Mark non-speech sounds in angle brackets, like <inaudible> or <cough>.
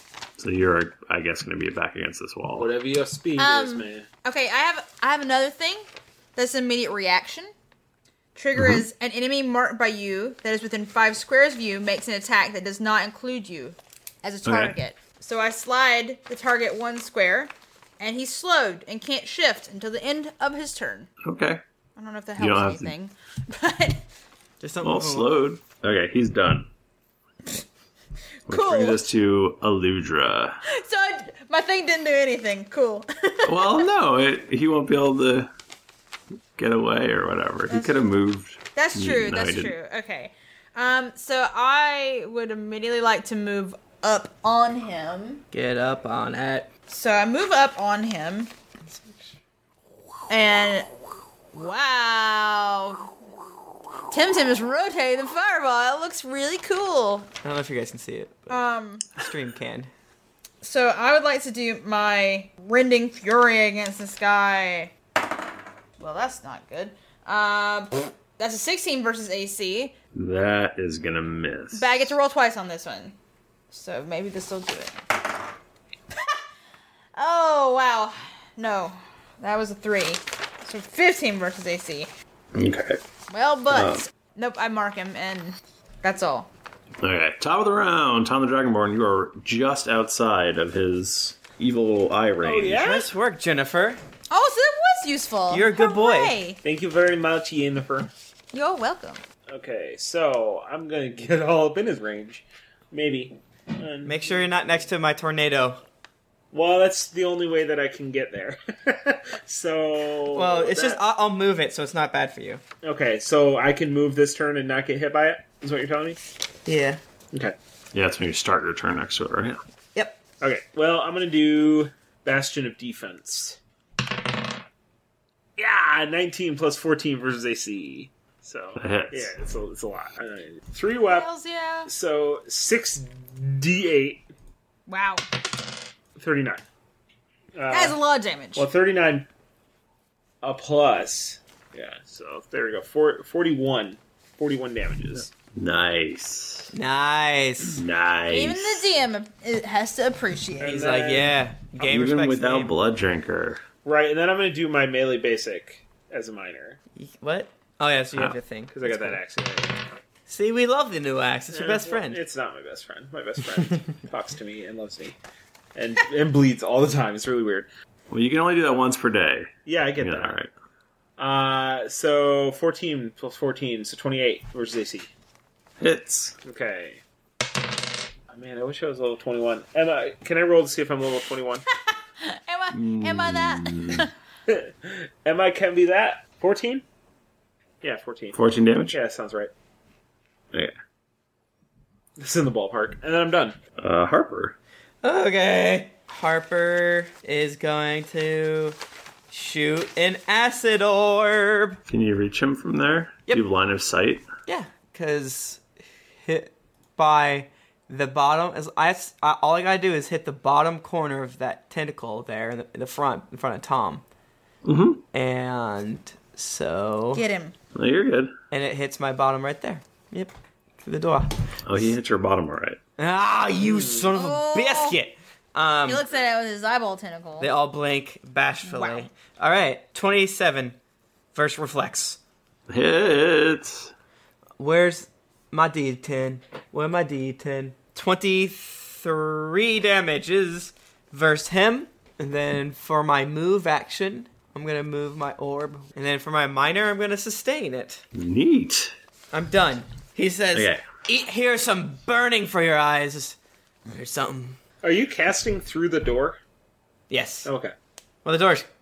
So you're, I guess, going to be back against this wall. Whatever your speed is, Um, man. Okay, I have I have another thing. That's an immediate reaction. Trigger Mhm. is an enemy marked by you that is within five squares of you makes an attack that does not include you as a Okay. target. So I slide the target one square, and he's slowed and can't shift until the end of his turn. Okay. I don't know if that You helps don't have to- anything, <laughs> but Just Well, slowed. Okay, he's done. Which Cool. brings us to Aludra. so I- my thing didn't do anything. Cool. <laughs> well, no, it, he won't be able to get away or whatever. he could have moved. That's true. No, that's he didn't. true. Okay. Um, so I would immediately like to move up on him. Get up on it. So I move up on him. And wow. Tim Tim is rotating the fireball. It looks really cool. I don't know if you guys can see it. Um Stream can. so I would like to do my rending fury against this guy. Well, that's not good. Um that's a 16 versus AC. That is gonna miss. But I get to roll twice on this one. So maybe this will do it. <laughs> oh, wow. No. That was a three. So 15 versus AC. Okay. Well, but. Oh. Nope, I mark him, and that's all. Okay. Top of the round, Tom the Dragonborn. You are just outside of his evil eye Oh, range. yeah? Nice work, Jennifer. Oh, so that was useful. Hooray. Thank you very much, Yennefer. You're welcome. Okay, so I'm gonna <laughs> get all up in his range. Maybe. Make sure you're not next to my tornado. Well, that's the only way that I can get there. <laughs> so. Well, it's just that- I'll, I'll move it, so it's not bad for you. Okay, so I can move this turn and not get hit by it? Is what you're telling me? Yeah. Okay. Yeah, that's when you start your turn next to it, right? Yep. Okay, well, I'm gonna do Bastion of Defense. Yeah, 19 plus 14 versus AC. So, That hits. yeah, it's a, it's a lot. All right. Three wep. Hells yeah. So, 6d8, Wow. 39. Uh, That is a lot of damage. Well, 39 a plus. Yeah, so there we go. Four, 41. 41 damages. Nice. Nice. Nice. Even the DM it has to appreciate He's like, yeah, game Even respects without game. blood drinker. Right, and then I'm going to do my melee basic as a minor. What? Oh yeah, so you have Oh, your thing. 'cause I got that axe. See, we love the new axe. It's your Eh, best well, friend. It's not my best friend. My <laughs> best friend talks to me and loves me. And, and bleeds all the time. It's really weird. Well, you can only do that once per day. Yeah, I get Yeah, that. all right. Uh, so 14 plus 14, so 28 versus AC. Hits. Okay. Oh, man, I wish I was level 21. Emma, can I roll to see if I'm level <laughs> 21? Am I? Am I that? Am I can be that? 14? Yeah, 14. 14 damage? Yeah, sounds right. Yeah. It's in the ballpark. And then I'm done. Uh, Harper. Okay. Harper is going to shoot an acid orb. Can you reach him from there? Yep. Do you have line of sight? Yeah, because hit by the bottom. As I, I- all I gotta do is hit the bottom corner of that tentacle there in the, in the front, in front of Tom. Mm-hmm. And so Get him. No, you're good. And it hits my bottom right there. Yep, through the door. Oh, he hit your bottom all right. Ah, you son of Oh. a biscuit! Um, he looks at it with his eyeball tentacle. They all blink bashfully. Wow. All right, 27. First reflex. Hits. Where's my D10? Where my D10? 23 damages versus him. And then for my move action, I'm going to move my orb. And then for my minor, I'm going to sustain it. Neat. I'm done. He says, Okay. Eat here some burning for your eyes or something. Are you casting through the door? Oh, Yes. Okay. Well, the door's